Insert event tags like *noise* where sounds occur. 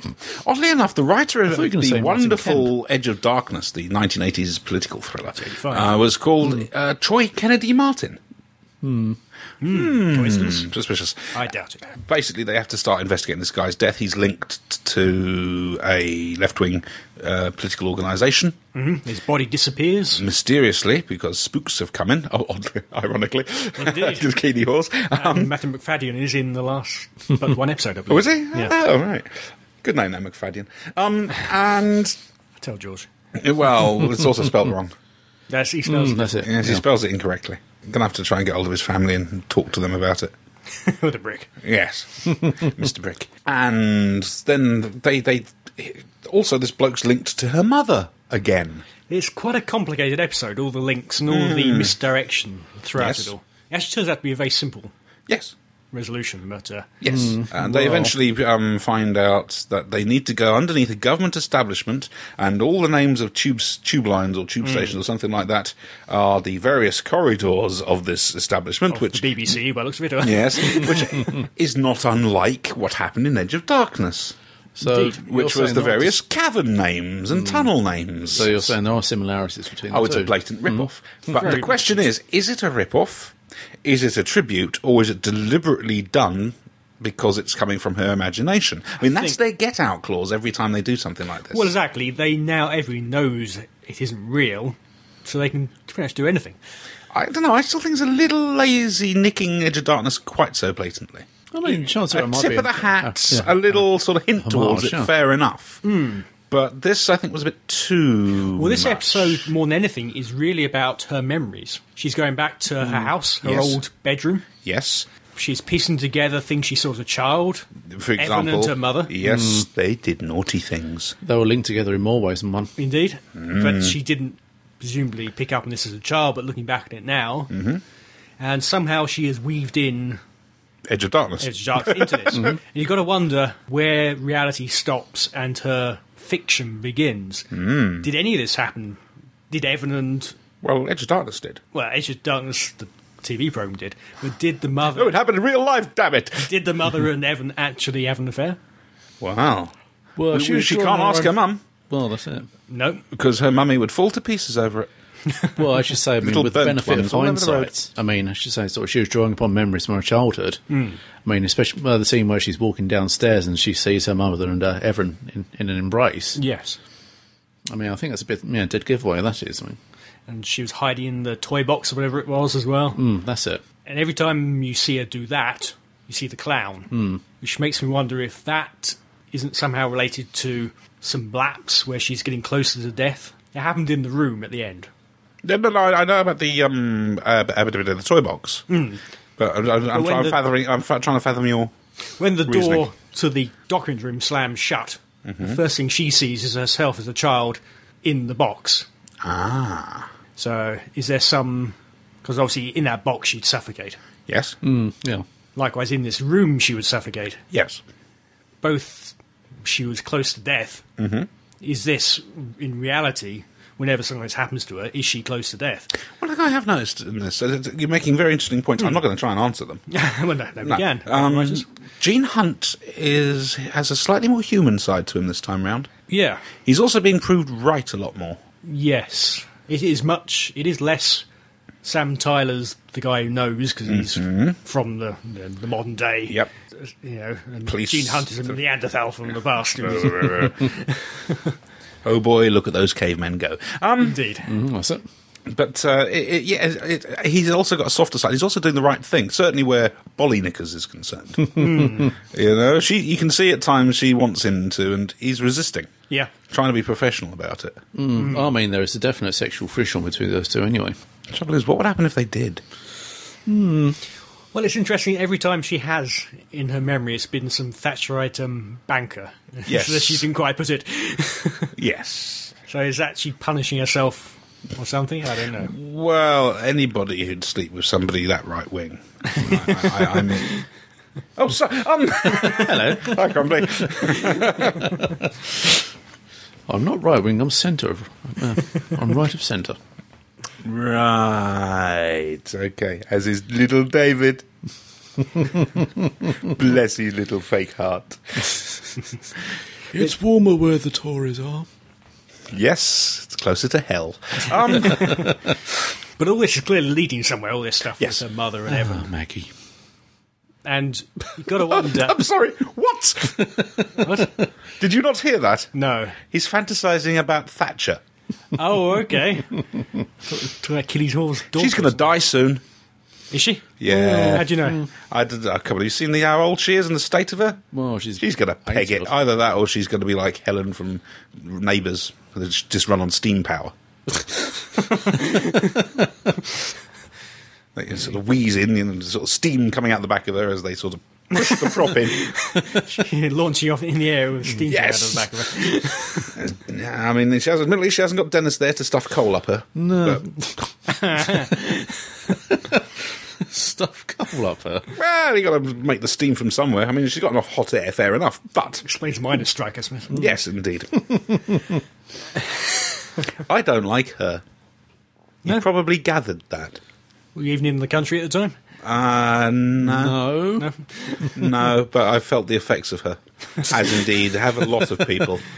Oddly enough, the writer of Hmm. thought you were gonna the say Martin wonderful Edge of Darkness, the 1980s political thriller, 85. uh, was called Hmm. uh, Troy Kennedy Martin. Coincidence? Suspicious. I doubt it. Basically, they have to start investigating this guy's death. He's linked t- to a left wing uh, political organisation. His body disappears. mysteriously because spooks have come in. *laughs* Oh, oddly, ironically, *laughs* Indeed. Just Keely Horse. Um, And Matthew McFadden is in the last but *laughs* one episode, I believe. was he? Yeah. Oh, right. Good night, now, McFadden. Um, and Tell George. well, it's also spelled wrong. That's, he smells Hmm. *laughs* Mm, that's it. Yes, he spells it incorrectly. Gonna have to try and get hold of his family and talk to them about it. with a brick. Yes, *laughs* Mr. Brick. And then they they also this bloke's linked to her mother again. It's quite a complicated episode, all the links and all the misdirection throughout Hmm. Yes. it all. It actually turns out to be a very simple Yes. resolution, but uh, Yes, and they Hmm. well- eventually um, find out that they need to go underneath a government establishment, and all the names of tubes, tube lines, or Hmm. tube stations, or something like that, are the various corridors of this establishment. of which the BBC, by the looks of it. *laughs* uh, yes, which is not unlike what happened in Edge of Darkness, So Indeed. you're which was saying the there are- various cavern names and tunnel names. So you're saying there are similarities between the Oh, it's two. a blatant rip-off. But Mm. Very the question is: Is it a rip-off? Is it a tribute, or is it deliberately done because it's coming from her imagination. I mean, that's think- their get out clause every time they do something like this. Well, exactly. They now everyone knows it isn't real, so they can pretty much do anything. I don't know. I still think it's a little lazy nicking Edge of Darkness quite so blatantly. I mean, chance of A it might tip be of the uh, a- hat, yeah. a little sort of hint homage, towards it, yeah. fair enough. But this, I think, was a bit too. Hmm. Well, this much. episode, more than anything, is really about her memories. She's going back to her house, her Hmm. Yes. old bedroom. Yes. She's piecing together things she saw as a child. For Evan example. and her mother. Hmm. Yes, they did naughty things. They were linked together in more ways than one. Indeed. Mm. But she didn't presumably pick up on this as a child, but looking back at it now. Mm-hmm. And somehow she has weaved in Edge of Darkness. Edge of Darkness into *laughs* Mm-hmm. this. And you've got to wonder where reality stops and her fiction begins. Mm. Did any of this happen? Did Evan and, Well, Edge of Darkness did. well, Edge of Darkness, the TV program did, but did the Oh, mother it happened in real life, damn it! did *laughs* the mother and Evan actually have an affair? Wow. Well, We- we- she can't ask her mum Well, that's it. No. because her mummy would fall to pieces over it. Well, I should say, I mean, Little with the burnt benefit of ones all over the road. hindsight, I mean, I should say, sort of, she was drawing upon memories from her childhood. Hmm. I mean, especially well, the scene where she's walking downstairs and she sees her mother and uh, Evan in, in an embrace. Yes. I mean, I think that's a bit, yeah, dead giveaway, that is. I mean, And she was hiding in the toy box or whatever it was as well. mm, that's it. And every time you see her do that, you see the clown, which makes me wonder if that isn't somehow related to some lapse where she's getting closer to death. It happened in the room at the end. No, no, no, I know about the um, uh, b- uh, b- the toy box, but I'm, I'm, I'm, when trying, Hmm. the- fathoming, I'm fa- trying to fathom your. When the Reasoning. door to the document room slams shut, the first thing she sees is herself as a child in the box. Ah, So, is there some. Because obviously, in that box, she'd suffocate. yes, Hmm. Mm, yeah. Likewise, in this room, she would suffocate. yes. both she was close to death. Mm-hmm. Is this in reality? Whenever something like this happens to her, is she close to death? *laughs* One thing I have noticed in this, uh, that you're making very interesting points. I'm not going to try and answer them. well, no, no, we can. Um, Hmm. Otherwise it's- Gene Hunt is has a slightly more human side to him this time round. yeah, He's also being proved right a lot more. yes, it is much. It is less. Sam Tyler's the guy who knows because he's from the, the the modern day. Yep. you know, and Police- Gene Hunt is a Neanderthal from the past. who was- oh boy, look at those cavemen go. Um, Indeed, Mm, that's it. But uh, it, it, yeah, it, it- he's also got a softer side. He's also doing the right thing, certainly where Bolly Knickers is *laughs* concerned. you know, she you can see at times she wants him to, and he's resisting, yeah. trying to be professional about it. Hmm. Mm, I mean, there is a definite sexual friction between those two, anyway. The trouble is, what would happen if they did? Well, it's interesting. Every time she has in her memory, it's been some Thatcherite um, banker. *laughs* Yes. as she didn't *laughs* quite put it. Yes. So is that she punishing herself or something? I don't know. Mm. Well, anybody who'd sleep with somebody that right wing. I, I, I, I *laughs* mean. Oh, so, um, *laughs* hello. *laughs* I can't believe. I'm not right wing, I'm centre. Of, uh, I'm right of centre. Right. Okay. As is little David. Bless you, little fake heart. *laughs* It's warmer where the Tories are. Yes, it's closer to hell. Um, *laughs* But all this is clearly leading somewhere. All this stuff Yes. with her mother and Evan, Oh, Maggie. and you got to wonder. *laughs* I'm sorry. What? Did you not hear that? no. He's fantasizing about Thatcher. Oh, *laughs* okay. to, to Achilles' horse. daughter. She's going to die soon. Is she? Yeah. Mm. How do you *laughs* know? I, did, I can't believe you've seen the, how old she is and the state of her. Well, she's She's going to peg it. Ainsworth. Either that or she's going to be like Helen from Neighbours, just run on steam power. they sort of wheeze in and sort of steam coming out the back of her as they sort of push the prop in. Launching off in the air with steam coming Yes. out of the back of her. I mean, she has, admittedly, she hasn't got Dennis there to stuff coal up her. No. uh, *laughs* *laughs* Stuff coal up her. Well, you got to make the steam from somewhere. I mean, she's got enough hot air, fair enough. But Explains minor strike, I suppose. yes, indeed. I don't like her. You probably gathered that. Were you even in the country at the time? Uh, no, No. no, but I felt the effects of her, as indeed have a lot of people.